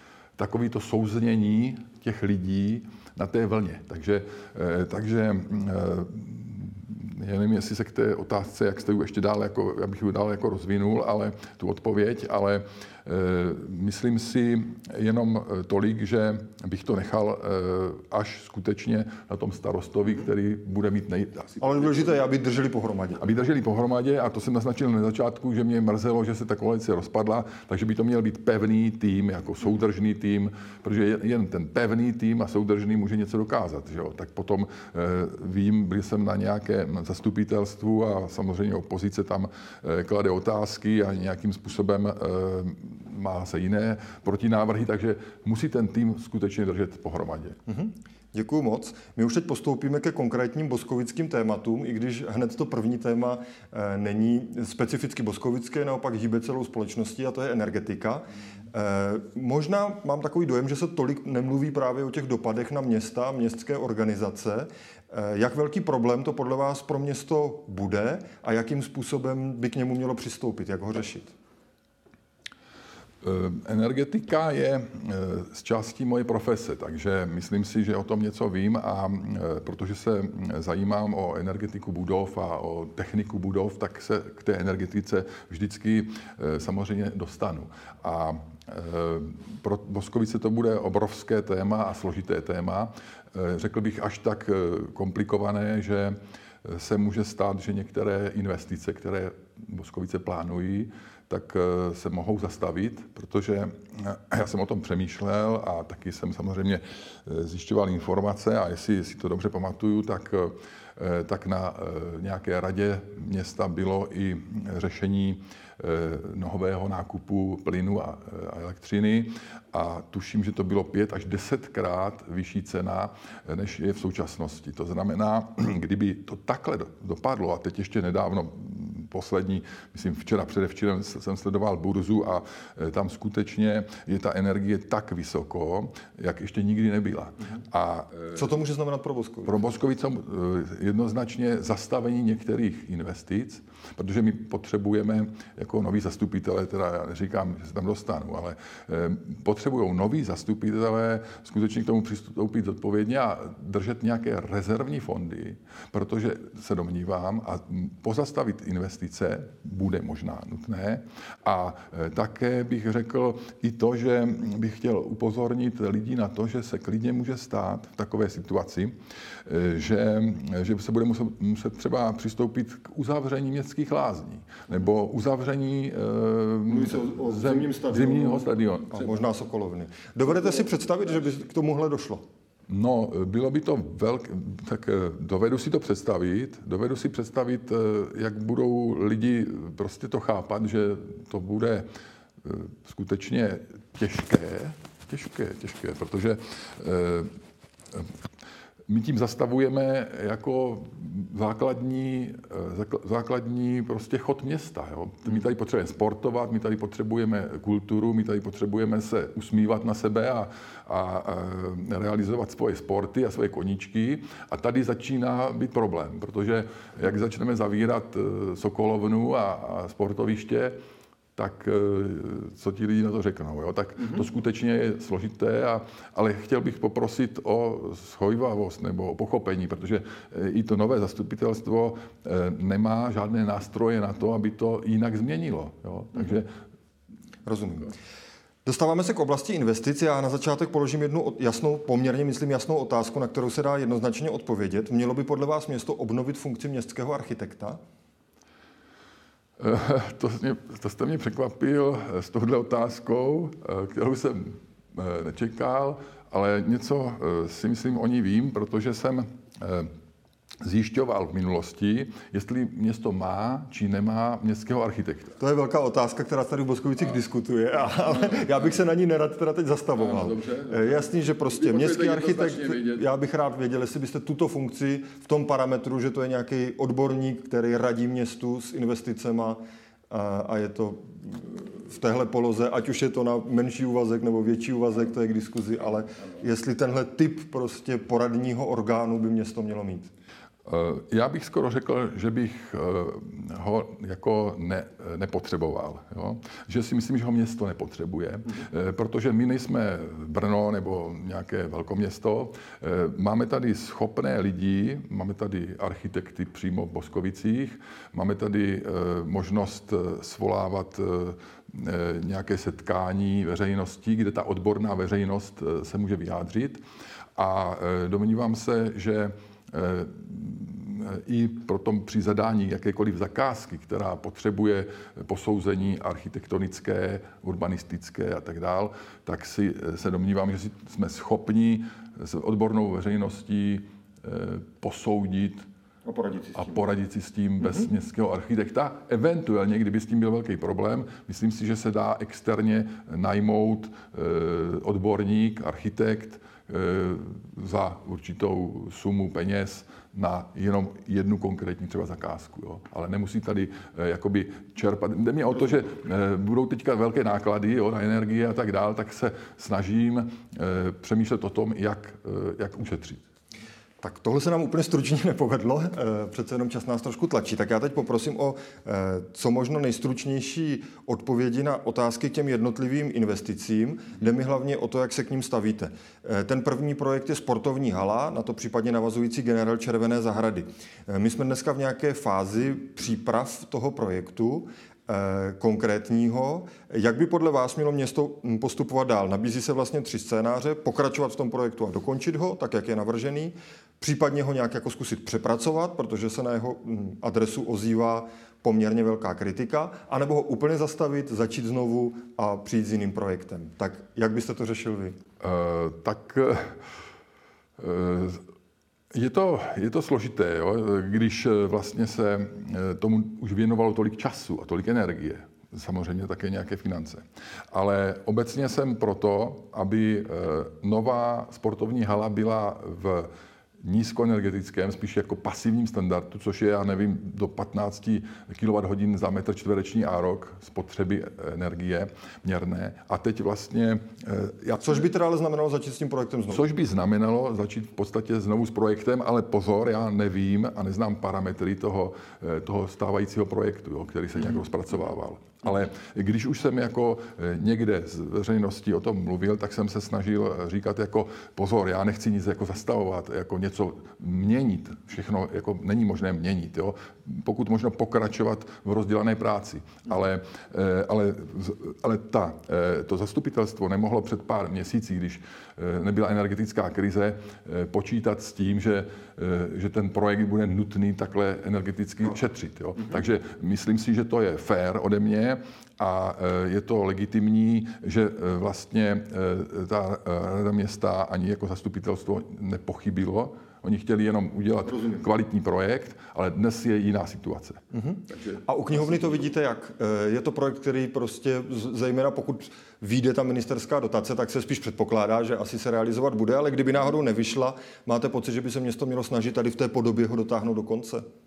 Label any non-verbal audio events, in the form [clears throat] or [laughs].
takovýto souznění těch lidí na té vlně. Takže, takže já nevím, jestli se k té otázce, jak jste ji ještě dál, jako, abych ji dál jako rozvinul, ale tu odpověď, ale myslím si jenom eh, tolik, že bych to nechal eh, až skutečně na tom starostovi, který bude mít nej... Ale důležité je, aby drželi pohromadě. Aby drželi pohromadě a to jsem naznačil na začátku, že mě mrzelo, že se ta koalice rozpadla, takže by to měl být pevný tým, jako soudržný tým, protože jen ten pevný tým a soudržný může něco dokázat. Že jo? Tak potom vím, byl jsem na nějakém zastupitelstvu a samozřejmě opozice tam klade otázky a nějakým způsobem má se jiné protinávrhy, takže musí ten tým skutečně držet pohromadě. Mm-hmm. Děkuji moc. My už teď postoupíme ke konkrétním boskovickým tématům, i když hned to první téma e, není specificky boskovické, naopak hýbe celou společností a to je energetika. E, možná mám takový dojem, že se tolik nemluví právě o těch dopadech na města, městské organizace. E, jak velký problém to podle vás pro město bude a jakým způsobem by k němu mělo přistoupit, jak ho řešit? Eh, energetika je eh, z části moje profese, takže myslím si, že o tom něco vím a eh, protože se zajímám o energetiku budov a o techniku budov, tak se k té energetice vždycky samozřejmě dostanu. A pro Boskovice to bude obrovské téma a složité téma. Řekl bych až tak komplikované, že se může stát, že některé investice, které Boskovice plánují, tak eh, se mohou zastavit, protože eh, já jsem o tom přemýšlel a taky jsem samozřejmě eh, zjišťoval informace a jestli si to dobře pamatuju, tak, tak na nějaké radě města bylo i řešení nového nákupu plynu a elektřiny a tuším, že to bylo pět až desetkrát vyšší cena, než je v současnosti. To znamená, [clears throat] kdyby to takhle dopadlo, a teď ještě nedávno poslední, myslím včera, předevčírem jsem sledoval burzu a e, tam skutečně je ta energie tak vysoko, jak ještě nikdy nebyla. A, e, Co to může znamenat pro Boskovice? Pro Boskovice e, jednoznačně zastavení některých investic, protože my potřebujeme jako noví zastupitelé, teda já neříkám, že se tam dostanu, ale potřebují noví zastupitelé skutečně k tomu přistoupit zodpovědně a držet nějaké rezervní fondy, protože se domnívám a pozastavit investice investice bude možná nutné. A e, také bych řekl i to, že bych chtěl upozornit lidi na to, že se klidně může stát v takové situaci, e, že, že se bude muset, muset třeba přistoupit k uzavření městských lázní nebo uzavření e, o, o zem, stadionu, zimního stadionu. A možná Sokolovny. Dovedete si představit, že by k tomuhle došlo? No, bylo by to velké, tak eh, dovedu si to představit, dovedu si představit, eh, jak budou lidi prostě to chápat, že to bude eh, skutečně těžké, těžké, těžké, protože my tím zastavujeme jako základní, eh, základní prostě chod města. Jo. My tady potřebujeme sportovat, my tady potřebujeme kulturu, my tady potřebujeme se usmívat na sebe a, a, a realizovat svoje sporty a svoje koníčky. A tady začíná být problém, protože jak začneme zavírat eh, Sokolovnu a, a sportoviště, tak eh, co ti lidi na to řeknou. Jo? Tak mm-hmm. to skutečně je složité, a, ale chtěl bych poprosit o schojvavost nebo o pochopení, protože eh, i to nové zastupitelstvo eh, nemá žádné nástroje na to, aby to jinak změnilo. Jo? Takže... Mm-hmm. Rozumím. Dostáváme se k oblasti investic. Já na začátek položím jednu jasnou, poměrně myslím jasnou otázku, na kterou se dá jednoznačně odpovědět. Mělo by podle vás město obnovit funkci městského architekta? To, mě, to jste mě překvapil s touhle otázkou, eh, kterou jsem eh, nečekal, ale něco eh, si myslím o ní vím, protože jsem zjišťoval v minulosti, jestli město má či nemá městského architekta. To je velká otázka, která tady v Boskovicích a... diskutuje, [laughs] ale já bych se na ní nerad teda teď zastavoval. Ano, dobře, dobře. Jasný, že prostě městský architekt, já bych rád věděl, jestli byste tuto funkci v tom parametru, že to je nějaký odborník, který radí městu s investicema a, a je to v téhle poloze, ať už je to na menší úvazek nebo větší úvazek, to je k diskuzi, ale jestli tenhle typ prostě poradního orgánu by město mělo mít. Eh, já bych skoro řekl, že bych eh, ho jako ne, nepotřeboval. Jo? Že si myslím, že ho město nepotřebuje, mm-hmm. protože my nejsme Brno nebo nějaké velkoměsto. Máme tady schopné lidi, máme tady architekty přímo v Boskovicích, máme tady možnost svolávat nějaké setkání veřejností, kde ta odborná veřejnost se může vyjádřit. A domnívám se, že Eh, i tom při zadání jakékoliv zakázky, která potřebuje posouzení architektonické, urbanistické a tak dál, tak si eh, se domnívám, že jsme schopni s odbornou veřejností eh, posoudit a poradit si s tím, a poradit si s tím bez mm-hmm. městského architekta. Eventuálně, kdyby s tím byl velký problém, myslím si, že se dá externě najmout odborník, architekt, Eh, za určitou sumu peněz na jenom jednu konkrétní třeba zakázku. Jo. Ale nemusí tady eh, jakoby čerpat. Jde mi o to, že eh, budou teďka velké náklady jo, na energie a tak dál, tak se snažím přemýšlet o tom, jak, jak ušetřit. Tak tohle se nám úplně stručně [laughs] nepovedlo, eh, přece jenom čas nás trošku tlačí. Tak já teď poprosím o eh, co možno nejstručnější odpovědi na otázky k těm jednotlivým investicím. Jde mi hlavně o to, jak se k ním stavíte. Eh, ten první projekt je sportovní hala, na to případně navazující generál Červené zahrady. My jsme dneska v nějaké fázi příprav toho projektu konkrétního. Jak by podle vás mělo město hm, postupovat dál? Nabízí se vlastně tři scénáře, pokračovat v tom projektu a dokončit ho, tak jak je navržený, případně ho nějak jako zkusit přepracovat, protože se na jeho mm, adresu ozývá poměrně velká kritika, anebo ho úplně zastavit, začít znovu a přijít s jiným projektem. Tak jak byste to řešil vy? Uh, tak uh, je, to, je to složité, jo? když vlastně se tomu už věnovalo tolik času a tolik energie samozřejmě také nějaké finance. Ale obecně jsem proto, aby nová sportovní hala byla v nízkoenergetickém, spíš jako pasivním standardu, což je, já nevím, do 15 kWh za metr čtvereční a rok spotřeby energie měrné. A teď vlastně... Eh, já, což by teda ale znamenalo začít s tím projektem znovu? Což by znamenalo začít v podstatě znovu s projektem, ale pozor, já nevím a neznám parametry toho, eh, toho stávajícího projektu, jo, který se nějak rozpracovával. Ale když už jsem jako eh, někde z veřejnosti o tom mluvil, tak jsem se snažil říkat jako pozor, já nechci nic jako zastavovat, jako něco měnit. Všechno jako není možné měnit. Jo? Pokud možno pokračovat v rozdělané práci. Ale, eh, ale, ale ta, eh, to zastupitelstvo nemohlo před pár měsíci, když nebyla energetická krize, počítat s tím, že, že ten projekt bude nutný takhle energeticky šetřit. Jo? Takže myslím si, že to je fér ode mě a e, je to legitimní, že e, vlastně e, ta rada města ani jako zastupitelstvo nepochybilo. Oni chtěli jenom udělat Rozumím. kvalitní projekt, ale dnes je jiná situace. Uh-huh. Takže... A u knihovny to vidíte jak? Je to projekt, který prostě, zejména pokud vyjde ta ministerská dotace, tak se spíš předpokládá, že asi se realizovat bude, ale kdyby náhodou nevyšla, máte pocit, že by se město mělo snažit tady v té podobě ho dotáhnout do konce?